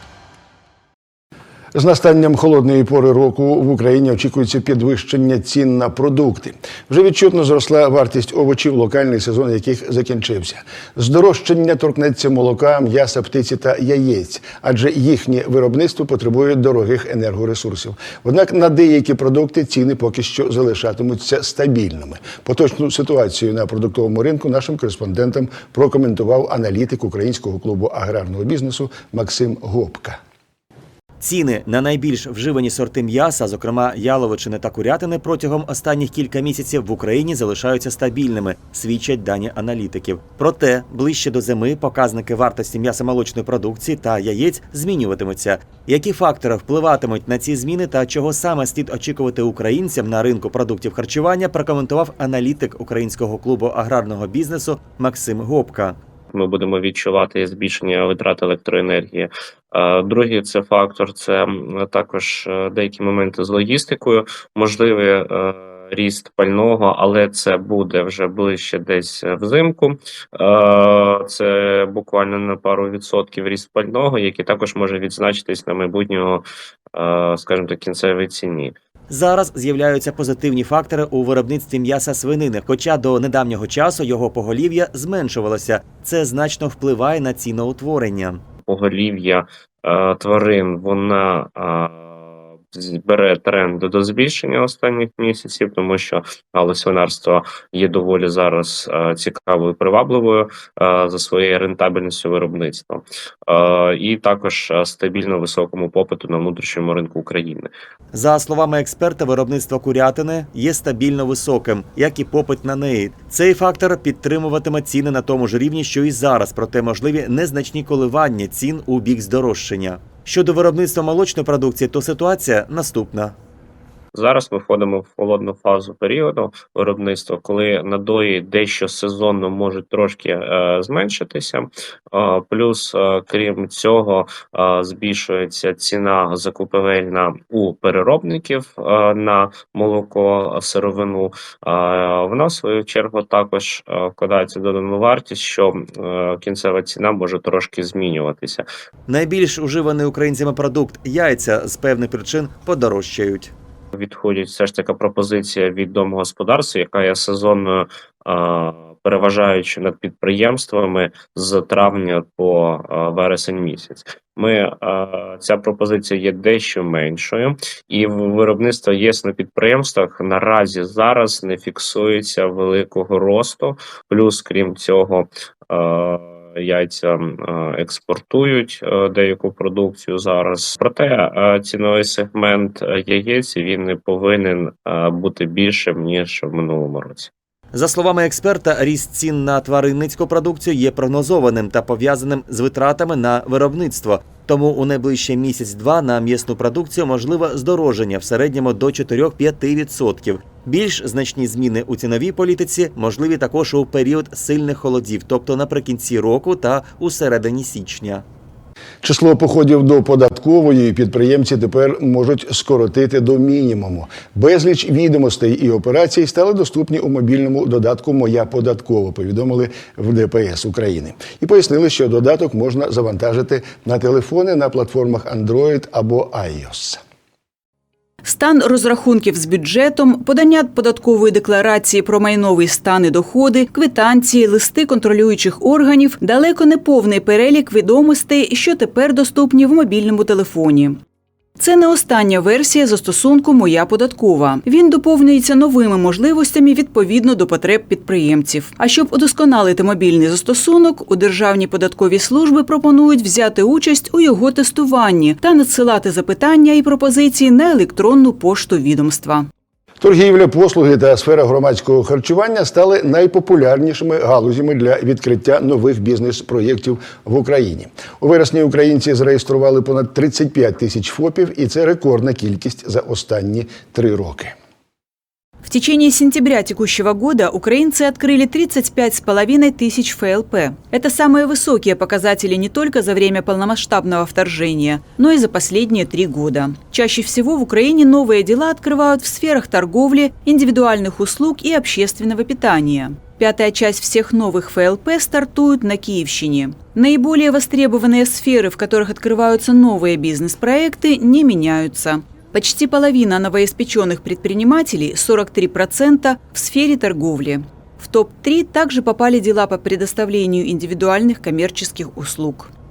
З настанням холодної пори року в Україні очікується підвищення цін на продукти. Вже відчутно зросла вартість овочів, локальний сезон яких закінчився. Здорожчання торкнеться молока, м'яса, птиці та яєць, адже їхнє виробництво потребує дорогих енергоресурсів. Однак на деякі продукти ціни поки що залишатимуться стабільними. Поточну ситуацію на продуктовому ринку нашим кореспондентам прокоментував аналітик українського клубу аграрного бізнесу Максим Гопка. Ціни на найбільш вживані сорти м'яса, зокрема яловичини та курятини, протягом останніх кілька місяців в Україні залишаються стабільними, свідчать дані аналітиків. Проте ближче до зими показники вартості м'ясомолочної продукції та яєць змінюватимуться. Які фактори впливатимуть на ці зміни та чого саме слід очікувати українцям на ринку продуктів харчування, прокоментував аналітик українського клубу аграрного бізнесу Максим Гопка. Ми будемо відчувати збільшення витрат електроенергії. Е, Другий це фактор, це також е, деякі моменти з логістикою, можливий е, ріст пального, але це буде вже ближче десь взимку. Це буквально на пару відсотків ріст пального, який також може відзначитись на майбутнього, скажімо так, кінцевій ціні. Зараз з'являються позитивні фактори у виробництві м'яса свинини, хоча до недавнього часу його поголів'я зменшувалося. Це значно впливає на ціноутворення. поголів'я е, тварин вона е, бере тренд до збільшення останніх місяців, тому що галузь свинарства є доволі зараз е, цікавою, привабливою е, за своєю рентабельністю виробництва, е, і також стабільно високому попиту на внутрішньому ринку України. За словами експерта, виробництво курятини є стабільно високим, як і попит на неї. Цей фактор підтримуватиме ціни на тому ж рівні, що і зараз, проте можливі незначні коливання цін у бік здорожчання. Щодо виробництва молочної продукції, то ситуація наступна. Зараз ми входимо в холодну фазу періоду виробництва, коли надої дещо сезонно можуть трошки е, зменшитися. Е, плюс, е, крім цього, збільшується ціна закупівельна у переробників на молоко, сировину. Вона в свою чергу також вкладається додану вартість, що кінцева ціна може трошки змінюватися. Найбільш уживаний українцями продукт яйця з певних причин подорожчають. Відходить все ж така пропозиція від домогосподарства, яка є сезонною, переважаючи над підприємствами з травня по вересень місяць. Ми ця пропозиція є дещо меншою, і в виробництво ЄС на підприємствах наразі зараз не фіксується великого росту. Плюс, крім цього. Яйця е, експортують е, деяку продукцію зараз. Проте е, ціновий сегмент яєць він не повинен бути більшим ніж в минулому році. За словами експерта, ріст цін на тваринницьку продукцію є прогнозованим та пов'язаним з витратами на виробництво. Тому у найближчий місяць-два на м'ясну продукцію можливе здороження в середньому до 4-5%. Більш значні зміни у ціновій політиці можливі також у період сильних холодів, тобто наприкінці року та у середині січня. Число походів до податкової підприємці тепер можуть скоротити до мінімуму. Безліч відомостей і операцій стали доступні у мобільному додатку Моя податкова. Повідомили в ДПС України і пояснили, що додаток можна завантажити на телефони на платформах Android або iOS. Стан розрахунків з бюджетом, подання податкової декларації про майновий стан і доходи, квитанції, листи контролюючих органів далеко не повний перелік відомостей, що тепер доступні в мобільному телефоні. Це не остання версія застосунку Моя податкова. Він доповнюється новими можливостями відповідно до потреб підприємців. А щоб удосконалити мобільний застосунок, у Державній податковій служби пропонують взяти участь у його тестуванні та надсилати запитання і пропозиції на електронну пошту відомства. Торгівля, послуги та сфера громадського харчування стали найпопулярнішими галузями для відкриття нових бізнес-проєктів в Україні. У вересні українці зареєстрували понад 35 тисяч ФОПів, і це рекордна кількість за останні три роки. В течение сентября текущего года украинцы открыли 35,5 тысяч ФЛП. Это самые высокие показатели не только за время полномасштабного вторжения, но и за последние три года. Чаще всего в Украине новые дела открывают в сферах торговли, индивидуальных услуг и общественного питания. Пятая часть всех новых ФЛП стартует на Киевщине. Наиболее востребованные сферы, в которых открываются новые бизнес-проекты, не меняются. Почти половина новоиспеченных предпринимателей, 43%, в сфере торговли. В топ-3 также попали дела по предоставлению индивидуальных коммерческих услуг.